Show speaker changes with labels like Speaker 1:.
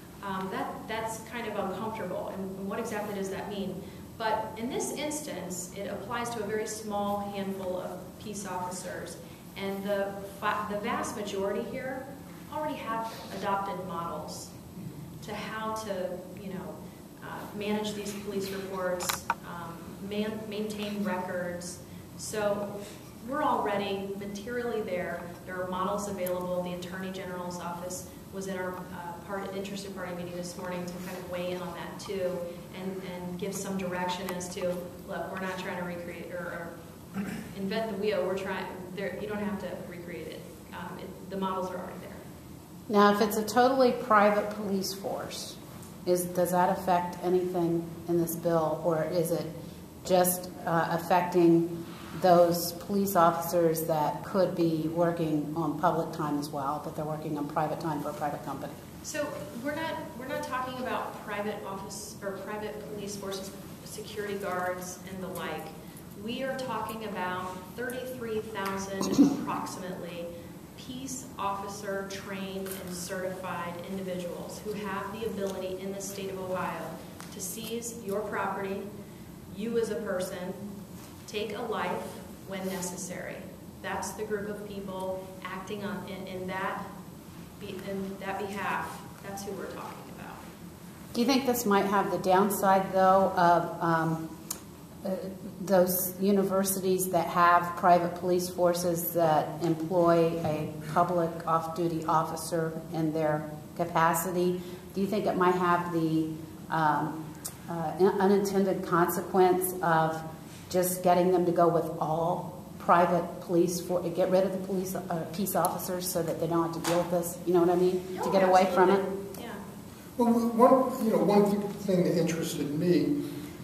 Speaker 1: um, that, that's kind of uncomfortable. And what exactly does that mean? But in this instance, it applies to a very small handful of peace officers. And the, the vast majority here already have adopted models to how to, you know, uh, manage these police reports, um, man, maintain records. So we're already materially there. There are models available. The Attorney General's office was in our uh, part, interested party meeting this morning to kind of weigh in on that too and, and give some direction as to, look, we're not trying to recreate or, or invent the wheel. We're trying, there, you don't have to recreate it. Um, it. The models are already there.
Speaker 2: Now, if it's a totally private police force, is, does that affect anything in this bill, or is it just uh, affecting those police officers that could be working on public time as well, but they're working on private time for a private company?
Speaker 1: So we're not, we're not talking about private office or private police forces, security guards and the like. We are talking about 33,000 approximately peace officer trained and certified individuals who have the ability in the state of Ohio to seize your property, you as a person, take a life when necessary. That's the group of people acting on, in, in that in that behalf, that's who we're talking about.
Speaker 2: Do you think this might have the downside, though, of um, uh, those universities that have private police forces that employ a public off-duty officer in their capacity? Do you think it might have the um, uh, unintended consequence of just getting them to go with all private police for get rid of the police uh, peace officers so that they don't have to deal with this? You know what I mean? to
Speaker 1: No,
Speaker 2: get away from it.
Speaker 1: Yeah.
Speaker 3: Well, one, you know, one thing that interested me